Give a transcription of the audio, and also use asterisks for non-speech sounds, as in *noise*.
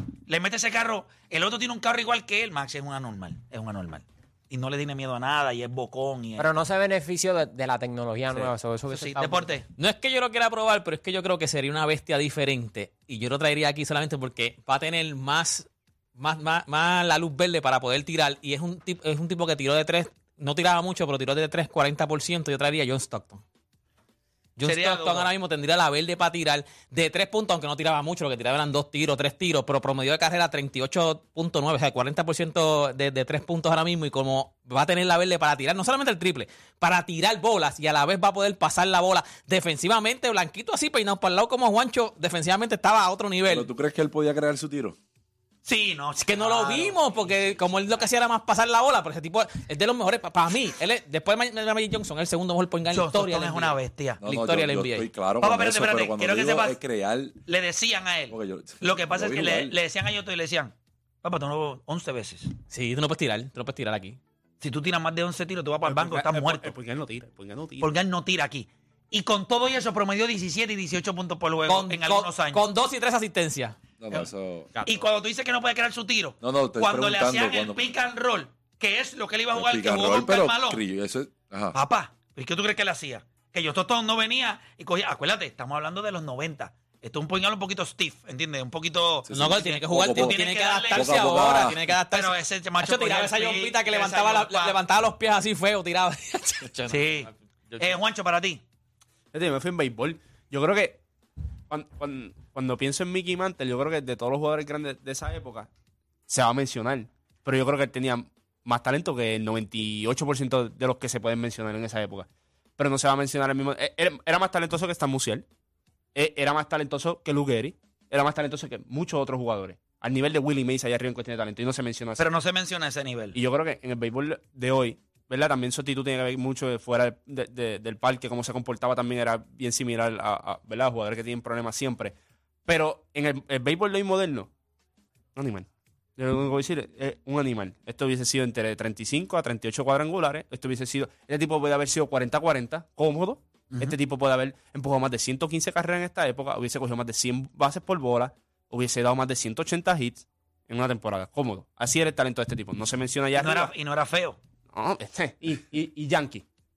Le mete ese carro. El otro tiene un carro igual que él. Max es un anormal. Es un anormal. Y no le tiene miedo a nada y es bocón. Y es- Pero no se benefició de, de la tecnología nueva. Eso, eso hubiese sí, estado- deporte. No es que yo lo quiera probar, pero es que yo creo que sería una bestia diferente. Y yo lo traería aquí solamente porque va a tener más, más, más, más la luz verde para poder tirar. Y es un, tip- es un tipo que tiró de tres, no tiraba mucho, pero tiró de tres, 40%. Yo traería a John Stockton. John Sería Stockton duro. ahora mismo tendría la verde para tirar de tres puntos, aunque no tiraba mucho, lo que tiraba eran dos tiros, tres tiros, pero promedio de carrera 38.9, o sea, 40% de, de tres puntos ahora mismo. Y como va a tener la verde para tirar, no solamente el triple, para tirar bolas y a la vez va a poder pasar la bola defensivamente, blanquito así, peinado para el lado como Juancho, defensivamente estaba a otro nivel. Pero tú crees que él podía crear su tiro. Sí, no. Es que no lo vimos, porque como él lo que hacía era más pasar la bola, pero ese tipo es de los mejores, pa- para mí, él es, después de Magic Johnson, el segundo mejor point guard en la John historia. Stockton del es NBA. una bestia. No, no, Victoria yo- del yo NBA. estoy claro Papá, con espérate, eso, espérate, pero cuando quiero que digo sepas- es crear... Le decían a él. Porque yo- Lo que lo pasa es vi que le, jugar. le decían a Yoto y le decían, Papá, tú no 11 veces. Sí, tú no puedes tirar, tú no puedes tirar aquí. Si tú tiras más de 11 tiros, tú vas para el banco, estás muerto. Eh, Porque él no tira, porque él no tira. Porque él no tira aquí. Y con todo y eso promedió 17 y 18 puntos por juego Con- en con- algunos años. Con dos y tres asistencias. No, no, eso. Y cuando tú dices que no puede crear su tiro, No, no, estoy cuando le preguntando, hacían cuando- el pick and roll, que es lo que él iba a No jugar, que pican jugó roll, con pero Carmelo. crillo, eso es- ajá. Papá, ¿y qué tú crees que le hacía? Que yo Tostón no venía y cogía. Acuérdate, estamos hablando de los 90. Esto es un puñal un poquito stiff, ¿entiendes? Un poquito. No, Tiene tiene que jugar, Poco a poco. tiene que darle- adaptarse Poco a poco. ahora, Ah. tiene que adaptarse. Pero ese macho Hacho, tiraba cogía esa el yompita pick, que esa levantaba, la- yompa. levantaba los pies así feo, tiraba. *laughs* Hacho, no. Sí. Yo- Eh, Juancho, para ti. Fíjate, Yo me fui en béisbol. Yo creo que cuan- cuan- cuando, pienso en Mickey Mantle, yo creo que de todos los jugadores grandes de esa época se va a mencionar. Pero yo creo que él tenía más talento que el 98% de los que se pueden mencionar en esa época. Pero no se va a mencionar el mismo. eh, Era, era más talentoso que Stan Musial. Eh, Era más talentoso que Lugeri. Era más talentoso que muchos otros jugadores. Al nivel de Willie Mays allá arriba en cuestión de talento. Y no se menciona así. Pero no se menciona ese nivel. Y yo creo que en el béisbol de hoy, ¿verdad? También su actitud tiene que ver mucho de fuera de- de- del parque, cómo se comportaba también era bien similar a, a, ¿verdad? a jugadores que tienen problemas siempre. Pero en el, el béisbol de hoy moderno, un animal. Yo lo único que voy a decir es un animal. Esto hubiese sido entre 35 a 38 cuadrangulares. Esto hubiese sido. Este tipo puede haber sido 40-40, cómodo. Este tipo puede haber empujado más de 115 carreras en esta época. Hubiese cogido más de 100 bases por bola. Hubiese dado más de 180 hits en una temporada. Cómodo. Así era el talento de este tipo. No se menciona ya. No arriba. era- y no era feo. No, este, y, y, y Yankee.